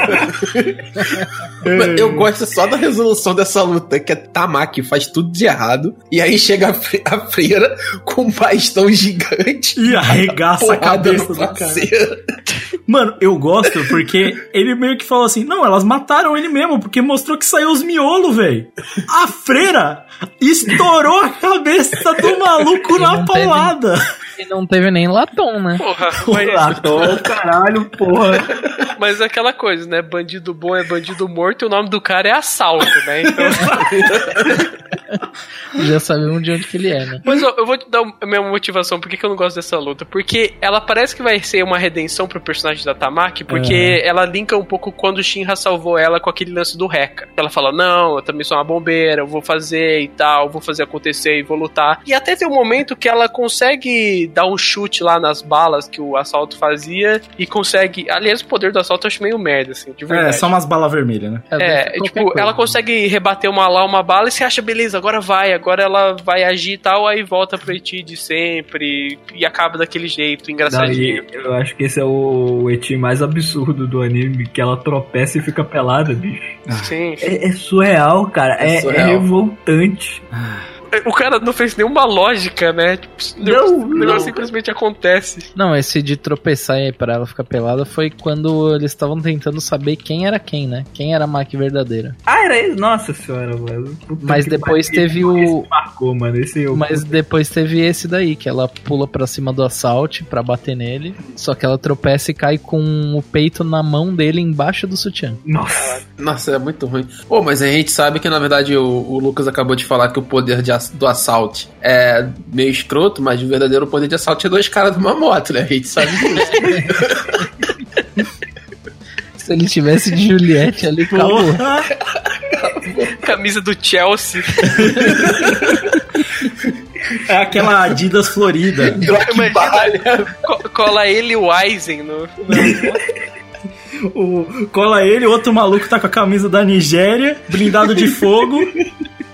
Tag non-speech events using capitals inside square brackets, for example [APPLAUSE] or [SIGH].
Eu gosto só da resolução dessa luta, que é Tamaki faz tudo de errado, e aí chega a, fre- a freira com um bastão gigante. E arregaça a cabeça do cara. [LAUGHS] Mano, eu gosto porque ele meio que falou assim: não, elas mataram ele mesmo, porque mostrou que saiu os miolos, velho. A freira estourou a cabeça do maluco na não teve- paulada. E não teve nem latom, né? Porra, [LAUGHS] mas, Latom. Caralho, porra. mas é aquela coisa, né? Bandido bom é bandido morto e o nome do cara é assalto, né? Então. [LAUGHS] [LAUGHS] Já sabemos de onde que ele é, né? Mas ó, eu vou te dar a minha motivação, por que que eu não gosto dessa luta? Porque ela parece que vai ser uma redenção pro personagem da Tamaki, porque ela linka um pouco quando o Shinra salvou ela com aquele lance do Rekka. Ela fala, não, eu também sou uma bombeira, eu vou fazer e tal, vou fazer acontecer e vou lutar. E até tem um momento que ela consegue dar um chute lá nas balas que o assalto fazia e consegue... Aliás, o poder do assalto eu acho meio merda, assim, de verdade. É, só umas balas vermelhas, né? É, qualquer tipo, coisa. ela consegue rebater uma lá, uma bala e você acha, beleza, agora vai, agora ela vai agir e tal, aí volta pro Eti de sempre e acaba daquele jeito, engraçadinho. Daí, eu acho que esse é o eti mais absurdo do anime, que ela tropeça e fica pelada, bicho. Sim. É, é surreal, cara. É É, é surreal. revoltante. O cara não fez nenhuma lógica, né? Tipo, o negócio- o negócio não. simplesmente acontece. Não, esse de tropeçar aí pra ela ficar pelada foi quando eles estavam tentando saber quem era quem, né? Quem era a Maki verdadeira. Ah, era isso? Nossa senhora, velho. Puta Mas depois pariu. teve o- Esse marcou, mano. Esse eu. Mas depois teve esse daí, que ela pula pra cima do assalto pra bater nele. Só que ela tropeça e cai com o peito na mão dele embaixo do sutiã. Nossa. Nossa, é muito ruim. Pô, mas a gente sabe que na verdade o, o Lucas acabou de falar que o poder de do assalto é meio escroto, mas o verdadeiro poder de assalto é dois caras numa moto, né? A gente sabe disso. [LAUGHS] Se ele tivesse de Juliette ali, acabou. Camisa do Chelsea. É aquela Adidas florida. [LAUGHS] Imagina, co- cola ele e o Aizen no. O, cola ele, outro maluco tá com a camisa da Nigéria, blindado de fogo.